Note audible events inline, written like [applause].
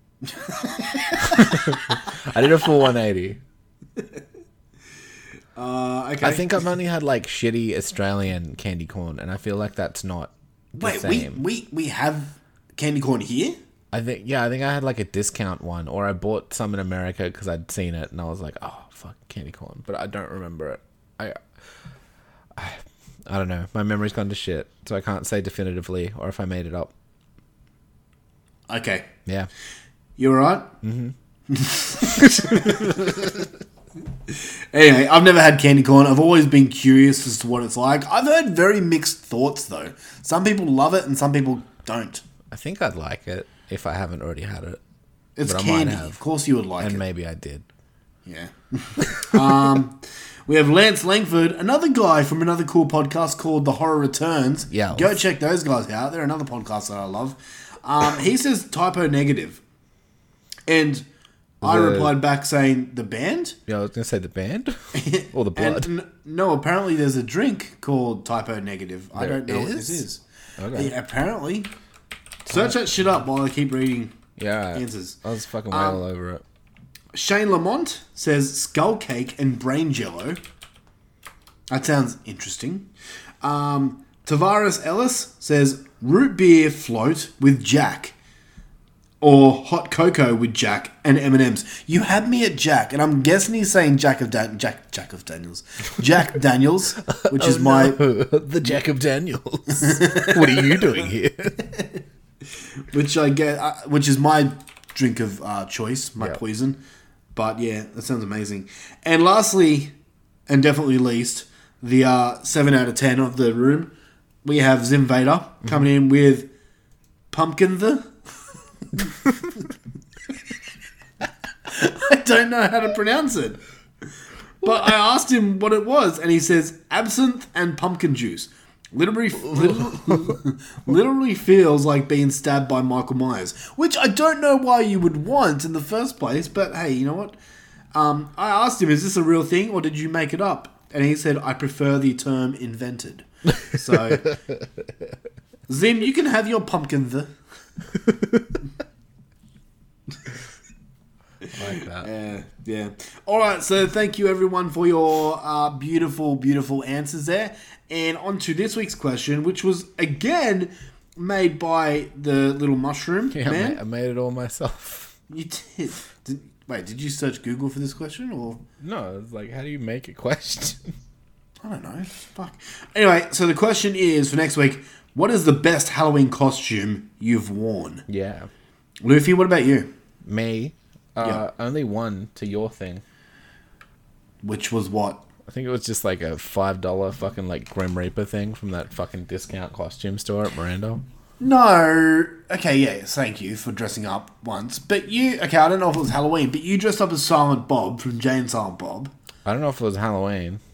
[laughs] I did a full 180. Uh, okay. I think I've only had like shitty Australian candy corn, and I feel like that's not the Wait, we, same. we we have candy corn here. I think yeah, I think I had like a discount one, or I bought some in America because I'd seen it, and I was like, oh fuck, candy corn, but I don't remember it. I, I, I don't know. My memory's gone to shit, so I can't say definitively, or if I made it up. Okay, Yeah, you all right? Mm-hmm. [laughs] anyway, I've never had candy corn. I've always been curious as to what it's like. I've heard very mixed thoughts though. Some people love it and some people don't. I think I'd like it if I haven't already had it, It's But I might candy. have. Of course, you would like and it. maybe I did. Yeah. [laughs] um, we have Lance Langford, another guy from another cool podcast called The Horror Returns. Yeah. Go check those guys out. They're another podcast that I love. Um, he says typo negative. And I The- replied back saying the band. Yeah, I was gonna say [laughs] the band or the blood. And n- no, apparently there's a drink called typo negative. I There don't know what this is? is. Okay. Yeah, apparently. Search that shit up while I keep reading yeah, right. answers. I was fucking way Um, all over it. Shane Lamont says skull cake and brain jello. That sounds interesting. Um, Tavares Ellis says root beer float with Jack, or hot cocoa with Jack and M and M's. You had me at Jack, and I'm guessing he's saying Jack of Dan- Jack Jack of Daniels, [laughs] Jack Daniels, which Oh, is my the Jack of Daniels. [laughs] what are you doing here? which I get, uh, which is my drink of uh, choice, my Yeah. poison. But yeah, that sounds amazing. And lastly, and definitely least, the uh, seven out of ten of the room, we have Zim Vader coming in with pumpkin the. [laughs] I don't know how to pronounce it. But I asked him what it was, and he says absinthe and pumpkin juice. Literally, [laughs] literally, literally feels like being stabbed by Michael Myers, which I don't know why you would want in the first place. But hey, you know what? Um, I asked him, "Is this a real thing, or did you make it up?" And he said, "I prefer the term invented." So, Zim, you can have your pumpkin. The like that. Yeah, yeah. All right, so thank you everyone for your uh, beautiful, beautiful answers there. And on to this week's question, which was again made by the little mushroom Yeah, I man. ma- I made it all myself. You did. did. Wait, did you search Google for this question or? No, it's like, how do you make a [laughs] question? I don't know. Fuck. Anyway, so the question is for next week: What is the best Halloween costume you've worn? Yeah. Luffy, what about you? Me. Uh, Only one to your thing. Which was what? I think it was just like a $5 fucking like Grim Reaper thing from that fucking discount costume store at Miranda. No. Okay, yeah, thank you for dressing up once. But you, okay, I don't know if it was Halloween, but you dressed up as Silent Bob from Jane and Silent Bob. I don't know if it was Halloween.